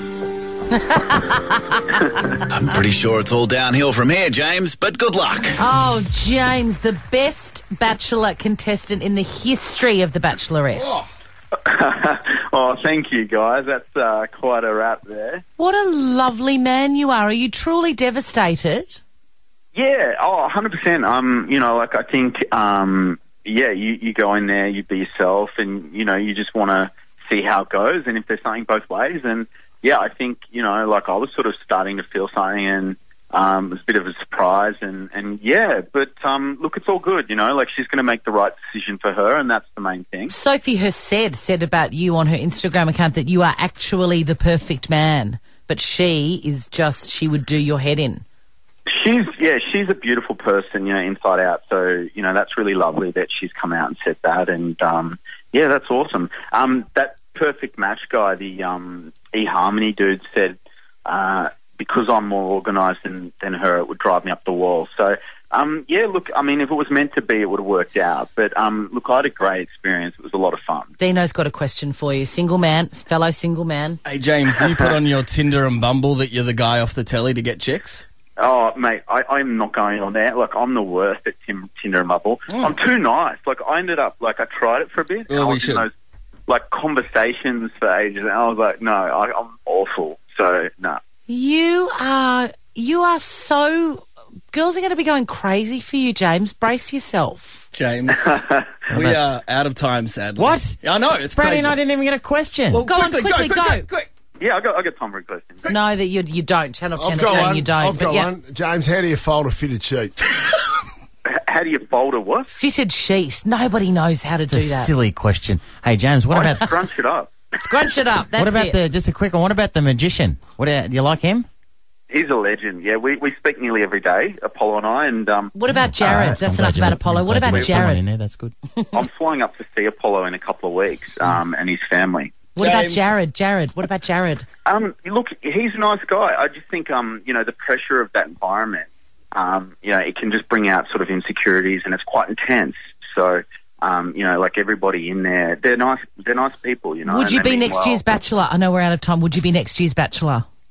I'm pretty sure it's all downhill from here, James, but good luck. Oh, James, the best bachelor contestant in the history of The Bachelorette. oh, thank you, guys. That's uh, quite a wrap there. What a lovely man you are. Are you truly devastated? Yeah, oh, 100%. Um, you know, like, I think, um, yeah, you, you go in there, you be yourself, and, you know, you just want to see how it goes. And if there's something both ways, and, yeah, I think, you know, like, I was sort of starting to feel something, and um, it was a bit of a surprise. And, and yeah, but um, look, it's all good, you know, like, she's going to make the right decision for her, and that's the main thing. Sophie Hersed said about you on her Instagram account that you are actually the perfect man, but she is just, she would do your head in. She's yeah, she's a beautiful person, you know, inside out. So you know that's really lovely that she's come out and said that, and um, yeah, that's awesome. Um, that perfect match guy, the um, eHarmony dude, said uh, because I'm more organised than than her, it would drive me up the wall. So um, yeah, look, I mean, if it was meant to be, it would have worked out. But um, look, I had a great experience. It was a lot of fun. Dino's got a question for you. Single man, fellow single man. Hey, James, do you put on your Tinder and Bumble that you're the guy off the telly to get chicks? Oh, mate, I, I'm not going on there. Like, I'm the worst at Tim, Tinder and Bumble. I'm too nice. Like, I ended up, like, I tried it for a bit. Well, and I we was should. in those, like, conversations for ages. And I was like, no, I, I'm awful. So, no. You are you are so girls are going to be going crazy for you, James. Brace yourself. James, we are out of time, sadly. What? I know, it's Brady crazy. and I didn't even get a question. Well, Go on, quickly, quick, go. quick, quick. Yeah, I got, I got time for a question. No, that you you don't. Channel Ten I've is saying got one. you don't. I've but got yeah, one. James, how do you fold a fitted sheet? H- How do you fold a what? fitted sheet. Nobody knows how to it's a do that. silly question. Hey, James, what I about crunch it up. Scrunch it up. That's what about it. the just a quick one? What about the magician? What do you like him? He's a legend. Yeah, we, we speak nearly every day, Apollo and I, and um, What about Jared? I'm That's glad enough you about met- Apollo. I'm What glad you about met someone Jared? In there, that's good. I'm flying up to see Apollo in a couple of weeks um, and his family. What about James. Jared? Jared. What about Jared? Um, look, he's a nice guy. I just think, um, you know, the pressure of that environment, um, you know, it can just bring out sort of insecurities, and it's quite intense. So, um, you know, like everybody in there, they're nice. They're nice people. Oh, You know. Would and you be they mean next well. year's bachelor? I know we're out of time. Would you be next year's bachelor?